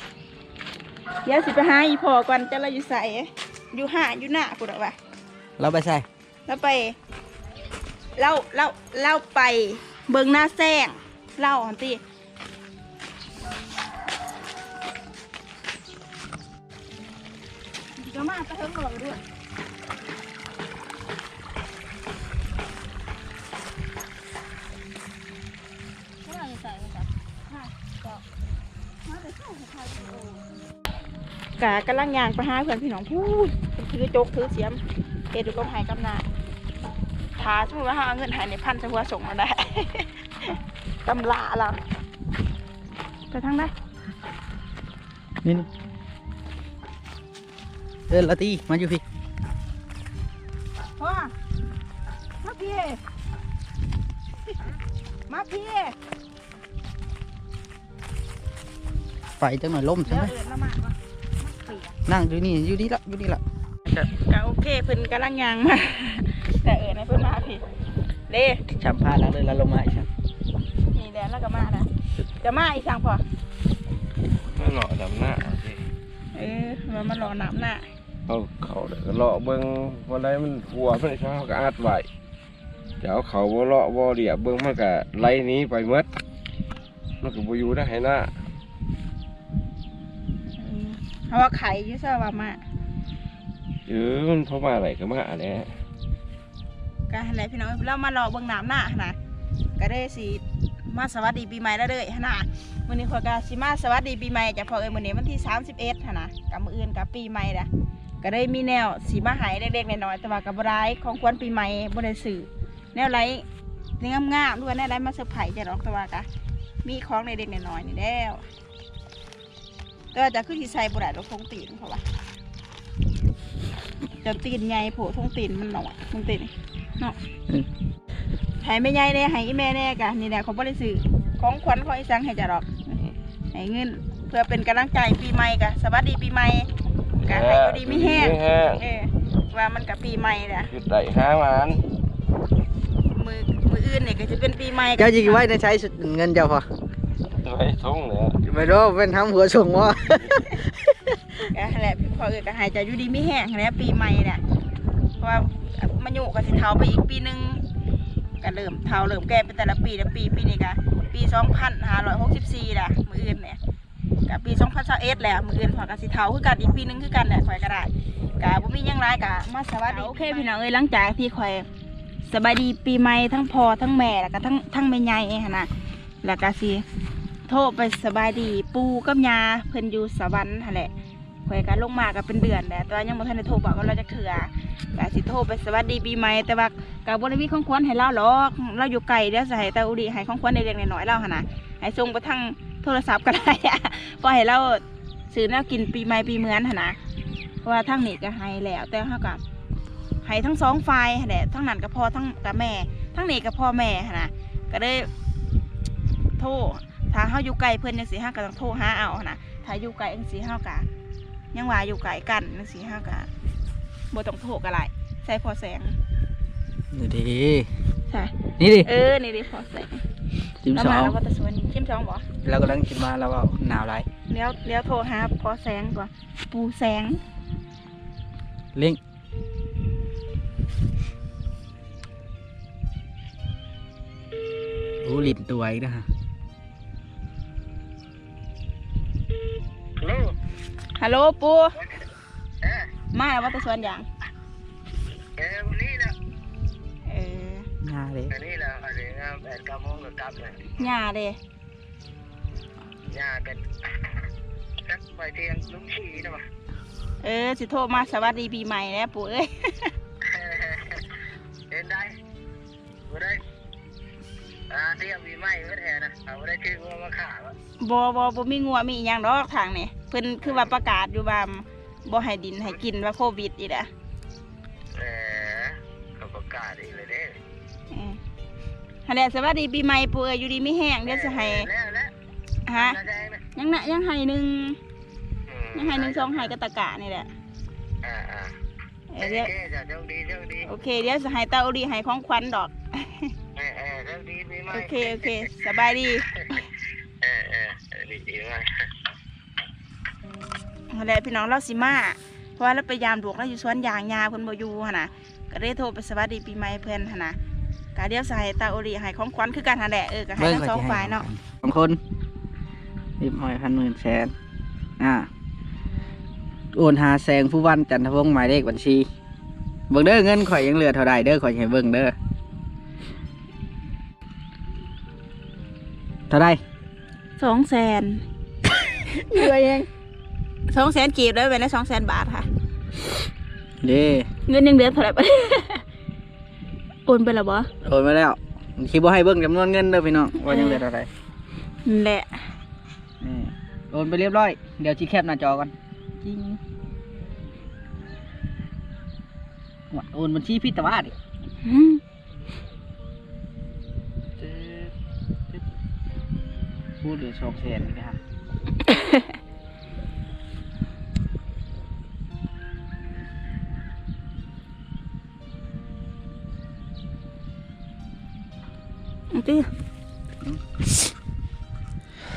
เดี๋ยวสิไปหาอีพ่อก่อนจะเราอยู่ใส่อยู่ห้าอยู่หน้ากูดอกวะเราไปใส่แล้วไป เล่าเล่าเล่าไปเบิงหน้าแซงเล่าอันตีจะมาไปเถิงก่อนด้วยกะกำลังยางไปหาเพื่อนพี่น้องพูดถือโจกถือเสียมเอ็ดดูก็หายกำนา ถ้าสมมติว่าเขาเอาเงินใหายในพันจะหัวส่งมาได้กำลาเราไปทางไหนนี่นี่เออลาตีมาอยู่พี่พ่อมาพี่มาพี่ไฟจังหน่อยล่มใช่เดี๋ยวไหมเอิญละหมาดวะเปียกนั่งอยู่นี่อยู่นี่ละอยู่นี่ละก็โอเคเพิ่นกำลังยางมาแต่เอิญให้เพิ่นมา พี่เด้ฉับพาแล้วเลยละลงมาอีกครับนี่แดนแล้วก็มานะจะมาอีกสั่งพอไม่หล่อดำหน้าสิเออมันมารอน้ำหน้าเอาเขาเดี๋ยวก็เลาะเบิ้งวันใดมันหัวมันชอบก็อัดไว้เดี๋ยวเขาบ่เลาะบ่เดียบเบิ้งมันก็ไล่หนี้ไปหมดมันก็บ่อยู่ได้ให้หน้าเพราะว่าไข่อยุ่ซะว่ามา เออมันเพราะว่าอะไรก็มาอะไร กันแหละพี่น้องเรามารอเบิ่งน้ำหน้านะก็ได้สิมาสวัสดีปีใหม่แล้วเด้อหั่นะมื้อนี้ขอก็สิมาสวัสดีปีใหม่จากพอเอ้ยมื้อนี้วันที่ 31หั่นนะกับมื้ออื่นกับปีใหม่ละก็ได้มีแนวสิมาให้เล็กๆน้อยๆแต่ว่าก็บ่ได้ของขวัญปีใหม่บ่ได้ซื้อแนวไรเนี่งามๆด้วยแนวไรมาเซอร์ไพรส์จ้ะดอกแต่ว่าก็มีของเล็กๆน้อยๆนี่แล้วแต่ว่าจะคือสิใส่บ่ได้ดอกทงตีนเพราะว่าจนตีนใหญ่โผล่ทงตีนมันหน่อยทงตีน เนาะให้แม่ใหญ่แน่ให้อีแม่แน่กะนี่แหละเขาบ่ได้ซื้อของขวัญของอีสังให้จ้ะดอกให้เงินเพื่อเป็นกำลังใจปีใหม่กะสวัสดีปีใหม่กะให้อยู่ดีไม่แห้งไม่แห้งเออว่ามันกับปีใหม่แหละจุดได้ห้ามันมือมืออื่นเนี่ยก็จะเป็นปีใหม่เจ้าจีไว้ในใช้สุดเงินเจ้าพอไว้ทุ่งเนี่ยไม่รู้เป็นทำหัวส่งวะกะแหละพี่พ่อเอยก็ให้จะอยู่ดีไม่แห้งแหละปีใหม่เนี่ยเพราะ ว่ามันอยู่กับสิเทาไปอีกปีหนึงก็เริ่มเทาเริ่มแก่เป็นแต่ละปีละปีปีนี้กะปี2564ล่ะมืออื่นเนี่ยกับปี2021แหละมืออื่นขอยก็สิเฒ่าคือกันอีกปีหนึงคือกันแหละข่อยก็ได้กะบ่มีหยังหลายกะมาสวัสดีโอเคพี่น้องเอ้ยหลังจากที่ข่อยสบายดีปีใหม่ทั้งพ่อทั้งแม่แล้วก็ทั้งทั้งแม่ใหญ่เองนะแล้วก็สิโทรไปสบายดีปูกับยาเพิ่นอยู่สวรรค์หั่นแหละข่อยก็ลงมาก็เป็นเดือนแล้วแต่ว่ายังบ่ทันได้โทรบอกว่าเราจะเถื่อ กะสิโทรไปสวัสดีปีใหม่แต่ว่าก็บ่ได้มีของขวัญให้เราหรอกเราอยู่ไกลเดี๋ยวสิให้ตาอุดิให้ของขวัญเล็กๆน้อยเราหนะให้ส่งไปทางโทรศัพท์ก็ได้พอให้เราซื้อแนวกินปีใหม่ปีเหมือนหนะเพราะว่าทั้งนี้ก็ให้แล้วแต่เขาก็ให้ทั้งสองฝ่ายหั่นแหละทั้งนั้นก็พ่อทั้งกับแม่ ทั้งนี้ก็พ่อแม่หนะก็ได้โทรถ้าเฮาอยู่ไกลเพิ่อนจังซี่เฮาก็ต้องโทรหาเอาหนะถ้าอยู่ไกลจังซี่เฮาก็ยังว่าอยู่ไกลกันจังซี่เฮาก็ บ่ต้องโทรก็ได้ใส่พอแสงดูดิใช่นี่ดิเออนี่ดิพอแสงจิ้มแล้วสอมางแล้วก็ตะสวนชิมสองบ่เรากำลังกินมาแล้วก็หนาวไรเลี้ยวเลี้ยวโทรหาพอแสงก่อนปูแสงเล่งโอ้ลิ้นตัวอีกนะฮะลูกฮัลโหลปูเออ มาแล้วว่าแตะสวนอย่าง เออวันนี้นะเออง่าเลยอันนี้แหละอันนี้นะแปดเก้าโมงก็กลับเลยหญ้าเด้ย่ากันสักไปเที่ยงลุงชีนะวะเออสิโทรมาสวัสดีปีใหม่แล้วปูเอ้ยเห็นได้บ่ได้อ่าเที่ยงมีไม้ก็แทนนะเอาบ่ได้ชื่อว่ามาขาวะบ่บ่บ่มีงัวมีอหยังดอกทางนี่เพิ่นคือว่าประกาศอยู่ว่า บ่ให้ดินให้กินว่าโควิดอีกแหละเออเขาประกาศอีกเลยเด้เออฮันแหละสวัสดีปีใหม่ปูเอ้ยอยู่ดีมีแห้งเดี๋ยวจะให้แล้วแล้วฮะน่าจะให้ไหมยังนะยังให้หนึ่งอืมยังให้หนึ่งสองให้กระตะกะนี่แหละอ่าอ่าเอโออเดี๋ยวเคจ้ะโชคดีโชคดีโอเคเดี๋ยวจะให้เต้าดีให้ของขวัญดอก เออเออโชคดีมีไม้โอเคโอเคสบายดี เออเออเออดีดีมากนั่น แหละพี่น้องเราสิมาเพราะว่าเราไปยามดวกเราอยู่สวนยางยาเพิ่นบ่อยู่หั่นน่ะก็ได้โทรไปสวัสดีปีใหม่เพิ่นหั่นน่ะก็เดี๋ยวสิให้ตาโอริให้ของขวัญคือกันหั่นแหละเออก็ให้ทั้งสองฝ่ายเนาะสองคนรีบหอยพันหมื่นแสนอ่าโอนหาแสงผู้วันจันทวงศ์หมายเลขบัญชี เบิ่งเด้อเงินข่อยยังเหลือเท่าใดเด้อข่อยให้เบิ่งเด้อเท่าใดสองแสนเหลือเอง สองแสนกีบแล้วเป็นได้สองแสนบาทค่ะ เด้เงินยังเหลือเท่าไหร่บ่โอนไปแล้วบ่โอนมาแล้วคิดว่าให้เบิ่งจำนวนเงินเด้อพี่น้องว่ายังเหลือเท่าใดนั่นแหละนี่โอนไปเรียบร้อย เดี๋ยวชี้แคปหน้าจอก่อนจริงโอนบัญชีพี่ตะวาดิอืมพูดเหลือสองแสนนะฮะเติ